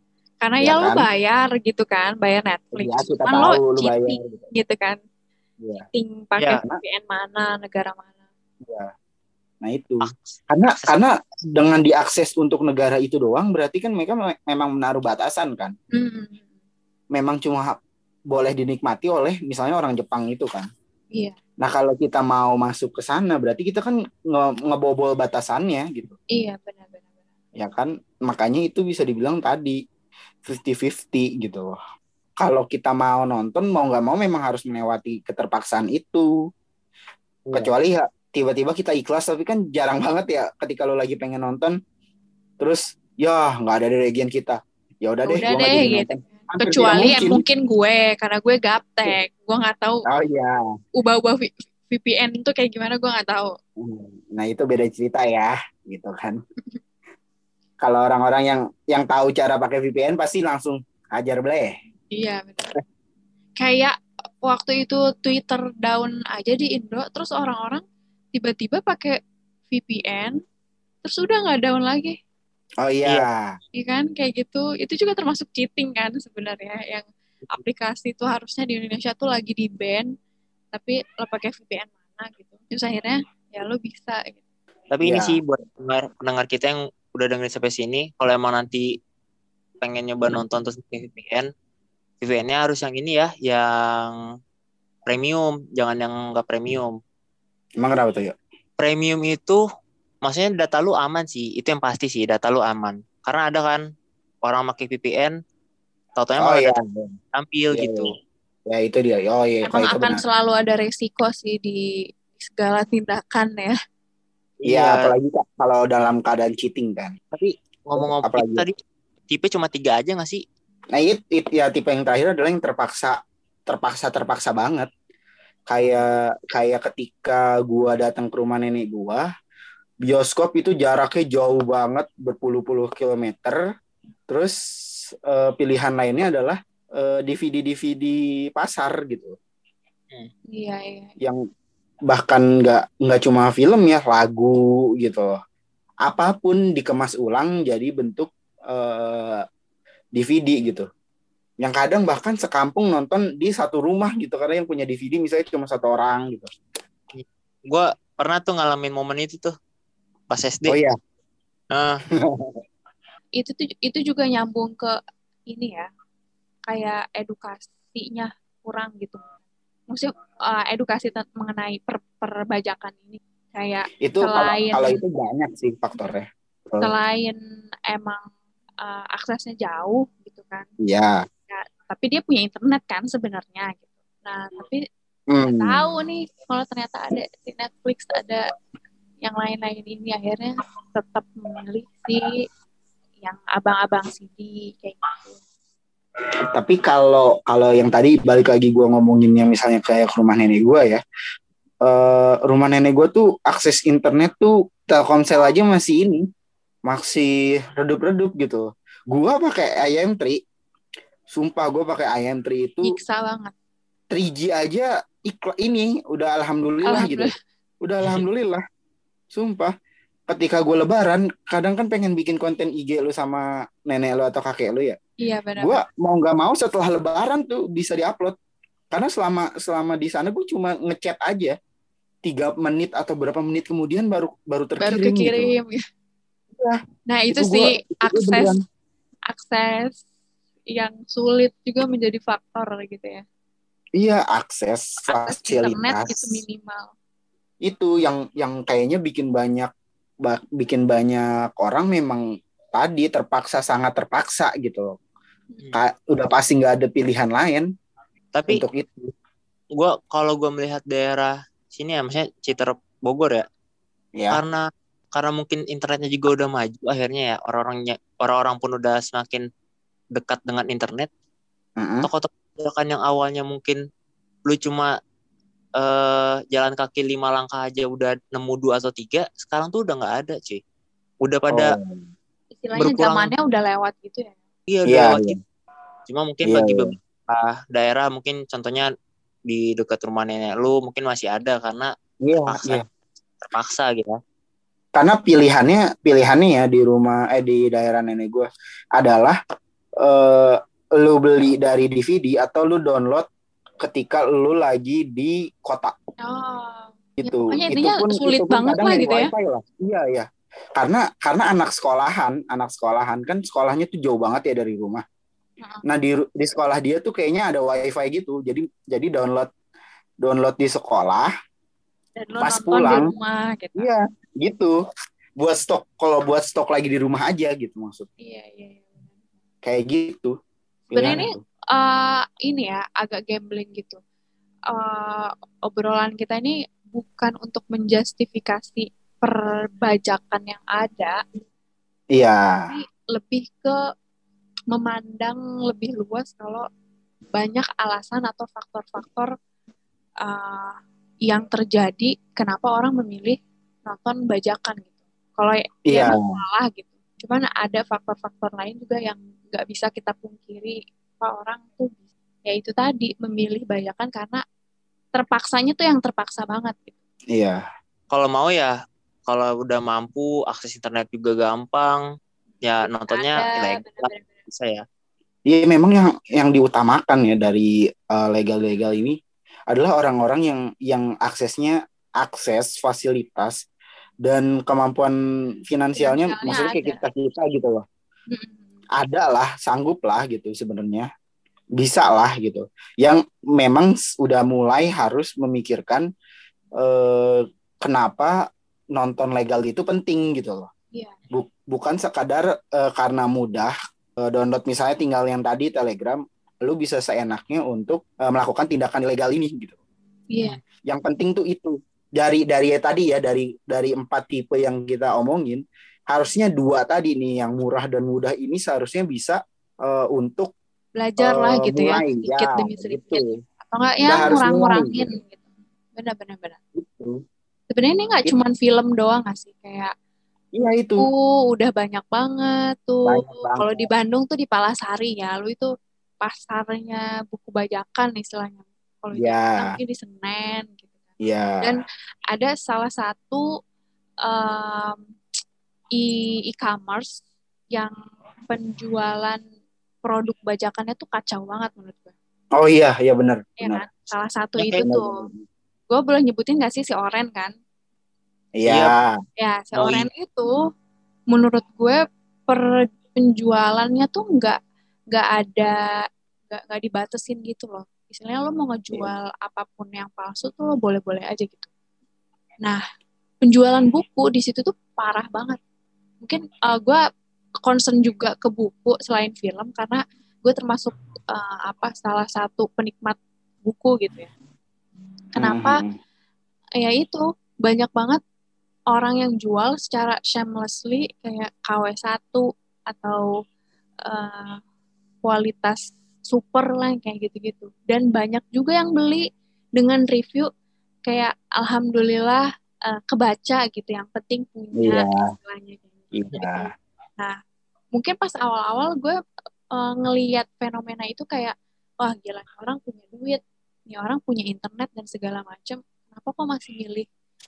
Karena Iya ya lo kan? bayar gitu kan, bayar Netflix. Ya, kita Cuman tahu lo lu bayar cheating gitu. gitu kan. Iya. Cheating pakai Ya. VPN mana, negara mana. Nah, itu. aks- Karena akses- karena dengan diakses untuk negara itu doang berarti kan mereka me- memang menaruh batasan kan. Hmm, Memang cuma boleh dinikmati oleh misalnya orang Jepang itu kan. Iya, Nah, kalau kita mau masuk ke sana berarti kita kan nge- ngebobol batasannya gitu. iya benar-benar. Ya kan? Makanya itu bisa dibilang tadi 50-50 gitu loh. Kalau kita mau nonton mau nggak mau memang harus melewati keterpaksaan itu. Iya. Kecuali ya tiba-tiba kita ikhlas tapi kan jarang banget ya ketika lo lagi pengen nonton terus ya nggak ada di region kita. Ya udah deh, Udah deh gitu. Kecuali tidak mungkin. mungkin gue, karena gue gaptek. Gue nggak tahu Oh iya. ubah-ubah VPN itu kayak gimana gue nggak tahu. Nah, itu beda cerita ya, gitu kan. Kalau orang-orang yang yang tahu cara pakai VPN pasti langsung hajar bleh. Iya benar. Kayak waktu itu Twitter down aja di Indo, terus orang-orang tiba-tiba pakai VPN, terus udah nggak down lagi, Oh iya. ya kan? Kayak gitu. Itu juga termasuk cheating kan sebenarnya, yang aplikasi itu harusnya di Indonesia tuh lagi di ban, tapi lo pakai VPN mana gitu. Terus akhirnya ya lo bisa. Gitu. Tapi ini Iya. sih buat pendengar, pendengar kita yang udah dengerin sampai sini, kalau emang nanti pengen nyoba nonton terus pakai VPN, VPN-nya harus yang ini ya, yang premium, jangan yang nggak premium. Emang kenapa tuh yuk? Premium itu maksudnya data lu aman sih, itu yang pasti sih data lu aman. Karena ada kan orang pakai VPN, tau-taunya Oh malah iya. tampil Iya, gitu. Ya itu dia. Oh iya, kalau Emang itu akan benar. selalu ada resiko sih di segala tindakan ya. Iya, apalagi Kak, kalau dalam keadaan cheating kan. Tapi ngomong-ngomong Apalagi? tadi tipe cuma tiga aja nggak sih? Nah, it, it- ya tipe yang terakhir adalah yang terpaksa terpaksa terpaksa banget. Kayak kayak ketika gua datang ke rumah nenek gua, bioskop itu jaraknya jauh banget berpuluh-puluh kilometer. Terus eh, pilihan lainnya adalah eh, DVD-DVD pasar gitu. Iya, iya. yang bahkan nggak nggak cuma film ya lagu gitu apa pun dikemas ulang jadi bentuk eh, DVD gitu yang kadang bahkan sekampung nonton di satu rumah gitu karena yang punya DVD misalnya cuma satu orang gitu Gue pernah tuh ngalamin momen itu tuh pas SD. oh iya Nah, Itu tuh itu juga nyambung ke ini ya. Kayak edukasinya kurang gitu. Maksudnya eh, edukasi mengenai per- perbajakan ini kayak itu kalau Selain- kalau itu banyak sih faktornya selain emang eh, aksesnya jauh gitu kan. iya Tapi dia punya internet kan sebenarnya gitu. Nah, tapi Hmm. tahu nih kalau ternyata ada di Netflix ada yang lain-lain ini akhirnya tetap memilih si yang abang-abang CD kayak gitu. tapi kalau kalau yang tadi balik lagi gua ngomongin yang misalnya kayak ke rumah nenek gua ya eh rumah nenek gua tuh akses internet tuh Telkomsel aja masih ini masih redup-redup gitu. Gua pakai IM3 sumpah gua pakai IM3 itu Nyiksa banget. 3G aja iklan ini udah alhamdulillah, gitu. Alhamdulillah. udah alhamdulillah. Sumpah. Ketika gue lebaran kadang kan pengen bikin konten IG lu sama nenek lu atau kakek lu ya. Iya benar. gue mau nggak mau setelah lebaran tuh bisa diupload. Karena selama selama di sana gue cuma ngechat aja. Tiga menit atau berapa menit kemudian baru baru terkirim baru gitu. Iya. Nah, itu, Itu gua- sih itu akses beneran. akses yang sulit juga menjadi faktor gitu ya. iya akses Akses internet fasilitas itu minimal. itu yang yang kayaknya bikin banyak ba- bikin banyak orang memang tadi terpaksa sangat terpaksa gitu Ka- udah pasti nggak ada pilihan lain tapi untuk itu gua kalau gua melihat daerah sini ya, maksudnya Citerep Bogor ya, ya karena karena mungkin internetnya juga udah maju akhirnya ya orang-orangnya orang-orang pun udah semakin dekat dengan internet Mm-mm. toko-toko kan yang awalnya mungkin lu cuma eh jalan kaki lima langkah aja udah nemu dua atau tiga sekarang tuh udah nggak ada cuy udah pada Oh. Istilahnya Berkurang. zamannya udah lewat gitu ya. iya udah Iya, lewat iya. gitu. cuma mungkin Iya, bagi iya. beberapa daerah mungkin contohnya di dekat rumah nenek lu mungkin masih ada karena Iya, terpaksa iya. terpaksa gitu ya. Karena pilihannya pilihannya ya di rumah eh di daerah nenek gue adalah eh lu beli dari DVD atau lu download ketika lu lagi di kota Oh. gitu. pokoknya intinya sulit banget kadang lah dari gitu ya. lah. Iya iya. Karena karena anak sekolahan, anak sekolahan kan sekolahnya tuh jauh banget ya dari rumah. Nah di di sekolah dia tuh kayaknya ada wifi gitu. Jadi jadi download download di sekolah. Dan Pas pulang. di rumah gitu. Iya gitu. Buat stok kalau buat stok lagi di rumah aja gitu maksud. Iya, iya, iya. Kayak gitu. Sebenarnya ini eh ini ya agak gambling gitu. Eh, obrolan kita ini bukan untuk menjustifikasi perbajakan yang ada, Iya. tapi lebih ke memandang lebih luas kalau banyak alasan atau faktor-faktor eh, yang terjadi kenapa orang memilih nonton bajakan gitu. Kalau ya Iya. emang salah gitu. Cuman ada faktor-faktor lain juga yang nggak bisa kita pungkiri apa orang tuh ya itu tadi memilih bajakan karena terpaksanya tuh yang terpaksa banget gitu. Iya. Kalau mau ya kalau udah mampu akses internet juga gampang ya nontonnya Ada, ilegal bener-bener. bisa ya. Iya memang yang yang diutamakan ya dari eh, legal-legal ini adalah orang-orang yang yang aksesnya akses fasilitas dan kemampuan finansialnya, Finansialnya maksudnya kayak kita kita gitu loh. Mm-mm. ada lah sanggup lah gitu sebenarnya. Bisa lah gitu. Yang memang udah mulai harus memikirkan eh, kenapa nonton legal itu penting gitu loh. Iya. Bu- bukan sekadar eh, karena mudah eh, download misalnya tinggal yang tadi Telegram lu bisa seenaknya untuk eh, melakukan tindakan ilegal ini gitu. Iya. yang penting tuh itu dari dari ya tadi ya dari dari empat tipe yang kita omongin harusnya dua tadi nih yang murah dan mudah ini seharusnya bisa eh, untuk Belajar eh, lah gitu ya, sedikit Ya, demi sedikit. gitu. Atau enggak ya ngurang-ngurangin gitu. gitu. Benar benar benar. Gitu. Sebenarnya ini nggak Itu- cuman film doang nggak sih kayak Iya itu. uh udah banyak banget tuh. Kalau di Bandung tuh di Palasari ya, lu itu pasarnya buku bajakan istilahnya. Kalau di Ya. Jakarta mungkin di Senen gitu Iya. Dan ada salah satu um, e- e-commerce yang penjualan produk bajakannya tuh kacau banget menurut gue. Oh iya, iya benar. Ya benar. kan? Salah satu Ya, itu kayak- tuh. Gue boleh nyebutin gak sih si Oren kan? Iya. Ya, si Oh, Oren itu menurut gue per penjualannya tuh nggak nggak ada nggak nggak dibatesin gitu loh. Istilahnya lo mau ngejual apa pun yang palsu tuh lo boleh-boleh aja gitu. Nah, penjualan buku di situ tuh parah banget. Mungkin uh, gue concern juga ke buku selain film karena gue termasuk uh, apa salah satu penikmat buku gitu ya. Kenapa? Mhm. ya itu banyak banget orang yang jual secara shamelessly kayak KW1 atau eh, kualitas super lah kayak gitu-gitu dan banyak juga yang beli dengan review kayak alhamdulillah eh, kebaca gitu yang penting punya Iya. istilahnya gitu. Iya. mungkin pas awal-awal gue eh, ngeliat fenomena itu kayak wah gila orang punya duit nih orang punya internet dan segala macam kenapa kok masih milih